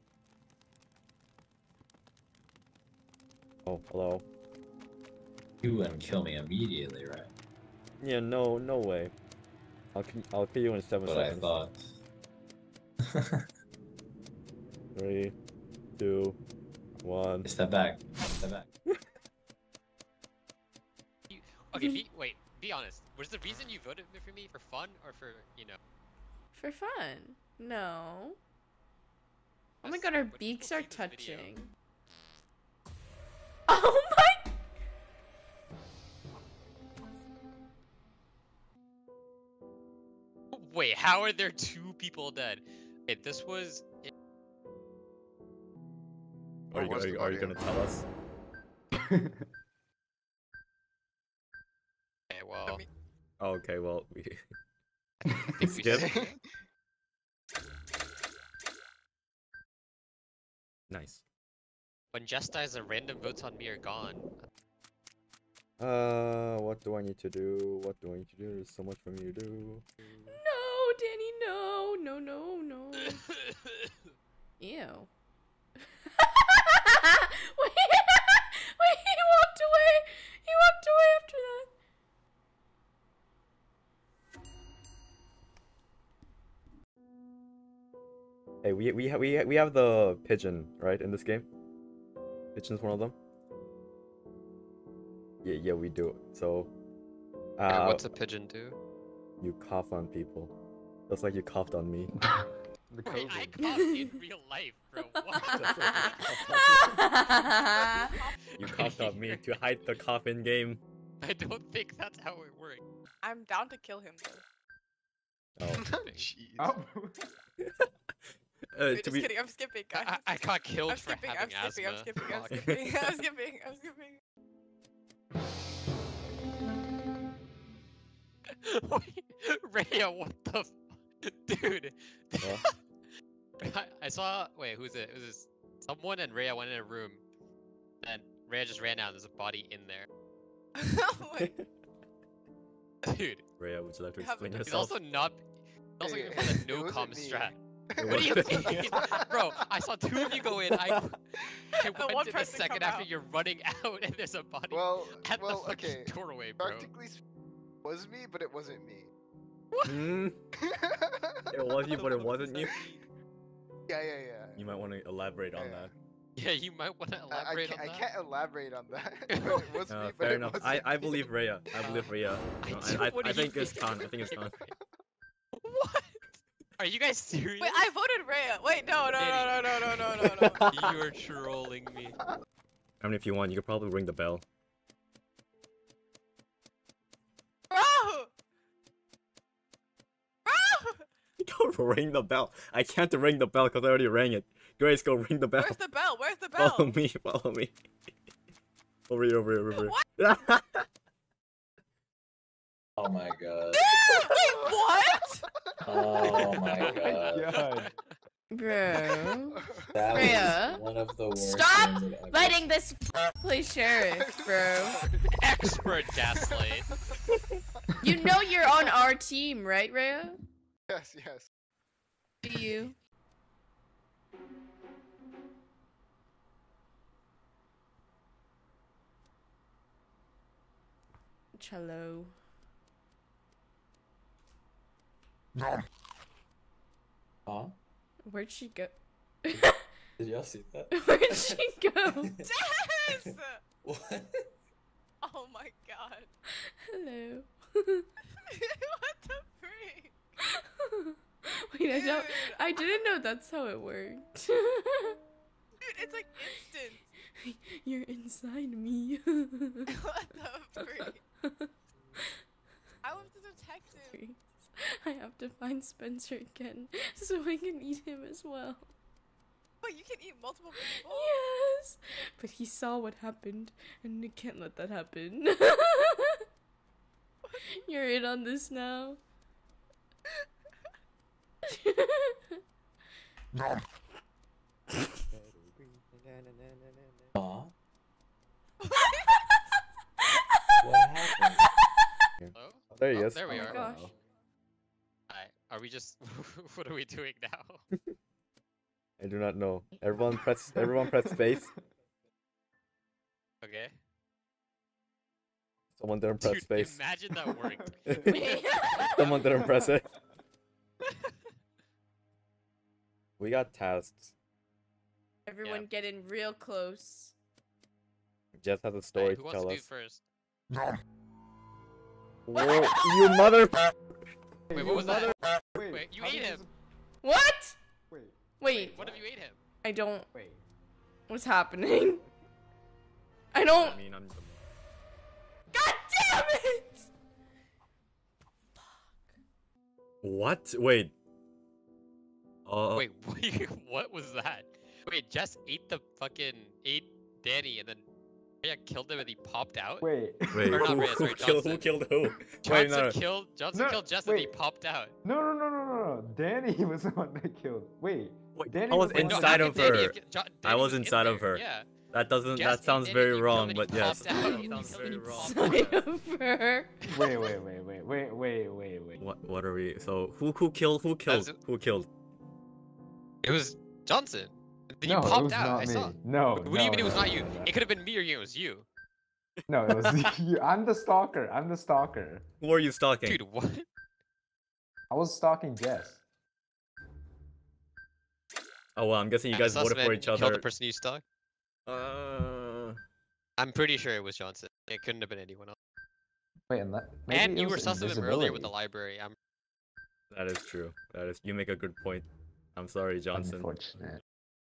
Oh, hello. You wouldn't kill me immediately, right? Yeah, no, no way. I'll, I'll kill you in seven But I seconds. thought. Three, two, one. Step back. Step back. You, okay, be, wait. Be honest. Was the reason you voted for me for fun or for you know? For fun. No. Oh my god, our beaks are see this video- touching. Oh my Wait, how are there two people dead? Wait, this was. Are you, are, you, are you gonna tell us? Okay, well, Oh, okay, well, we. We Skip. nice. when Jess dies, the random votes on me are gone. Uh, what do I need to do? What do I need to do? There's so much for me to do. No, Danny, no, no, no, no. Ew. wait, wait, he walked away. He walked away after that. Hey, we we ha- we ha- we have the pigeon right in this game. Pigeon's one of them. Yeah, yeah, we do. So, Yeah, uh, what's a pigeon do? You cough on people. Just like you coughed on me. The Wait, I coughed in real life, bro. What? You coughed on me to hide the cough in game. I don't think that's how it works. I'm down to kill him though. Oh. Jeez. Oh. Uh, Wait, to just be kidding. I'm skipping, guys. I, I got killed I'm for skipping. I'm having skipping. I'm asthma. skipping. I'm skipping. I'm skipping. I'm skipping. Wait, Rea, what the f- dude? I, I saw. Wait, who's it? It was this, someone and Rea went in a room, and Rea just ran out. and There's a body in there, dude. Rea, would you like to explain a- He's yourself? also not. He's also Hey, going for the no wasn't com strat. What do you mean, bro? I saw two of you go in. I, I The one went in a second after out. you're running out, and there's a body Well, at well, the fucking okay. doorway, bro. Practically was me, but it wasn't me. Hmm? It was you, but it wasn't you. Yeah, yeah, yeah. You might want to elaborate on Yeah. that. Yeah, you might want to I, I, elaborate can't, I can't elaborate on that. it was Uh, me, but fair it enough. wasn't I, I believe Rea. I believe Rea. I No, do- I, I, I think it's? Khan. I think it's Khan. What? Are you guys serious? Wait, I voted Rea. Wait, no, no, no, no, no, no, no, no, no. you are trolling me. I mean, if you want, you could probably ring the bell. ring the bell. I can't ring the bell because I already rang it. Grace, go ring the bell. Where's the bell? Where's the bell? Follow me. Follow me. over here. Over here. Over here. Oh my god. Wait, what? Oh my god. God. Bro. That Rea, was one of the worst stop games I've ever Lighting this play sheriff, bro. Expert gaslight. You know you're on our team, right, Rea? Yes, yes. Do you? Cello. Huh? Where'd she go? Did y'all see that? Where'd she go? Yes! What? Oh my god. Hello. Wait, I don't. I didn't know that's how it worked. Dude, it's like instant. You're inside me. what the freak? I was the detective. I have to find Spencer again so I can eat him as well. But you can eat multiple people. Yes, but he saw what happened, and I can't let that happen. You're in on this now. Huh? What happened? Hello? There he Oh, is. There we Oh are. gosh. Alright, are we just? what are we doing now? I do not know. Everyone press. Everyone press space. Okay. Someone didn't press Dude, space. imagine that worked. Someone didn't press it. We got tasks. Everyone getting real close. Jess has a Alright, story who to wants tell to do us. first? Whoa, you mother! Wait, what was that? Wait, Wait, you ate him. this- What? Wait, Wait, What if you ate him? I don't. wait. What's happening? I don't. I mean, I'm. God damn it! Fuck. What? Wait. Uh, Wait, wait, what was that? Wait, Jess ate the fucking ate Danny and then Rea killed him and he popped out. Wait. wait. Or not Who, Rea, who sorry, killed? Who Johnson. killed who? Johnson no. no. killed Johnson No, killed Jess and he popped out. No, no, no, no, no, no. Danny was the one that killed. Wait. Wait, Danny I was was the No, inside of could Danny her. have I Danny was in inside of her. Yeah. That doesn't. Jess that sounds very wrong, but yes. popped. Sounds Sounds very wrong. Inside of her. Wait, wait, wait, wait, wait, wait, wait, wait. What? What are we? So who? Who killed? Who killed? Who killed? It was Johnson. Then no, you it popped was out. not I me. saw. No. What do you mean it was no, not you? no. It could have been me or you. It was you. No, it was you. I'm the stalker. I'm the stalker. Who are you stalking? Dude, what? I was stalking Jess. Oh well, I'm guessing you guys voted for each killed other. the person you stalked. Uh, I'm pretty sure it was Johnson. It couldn't have been anyone else. Wait, and that. maybe And you were was sus of him earlier with the library. I'm That is true. That is. You make a good point. I'm sorry, Johnson. Unfortunate.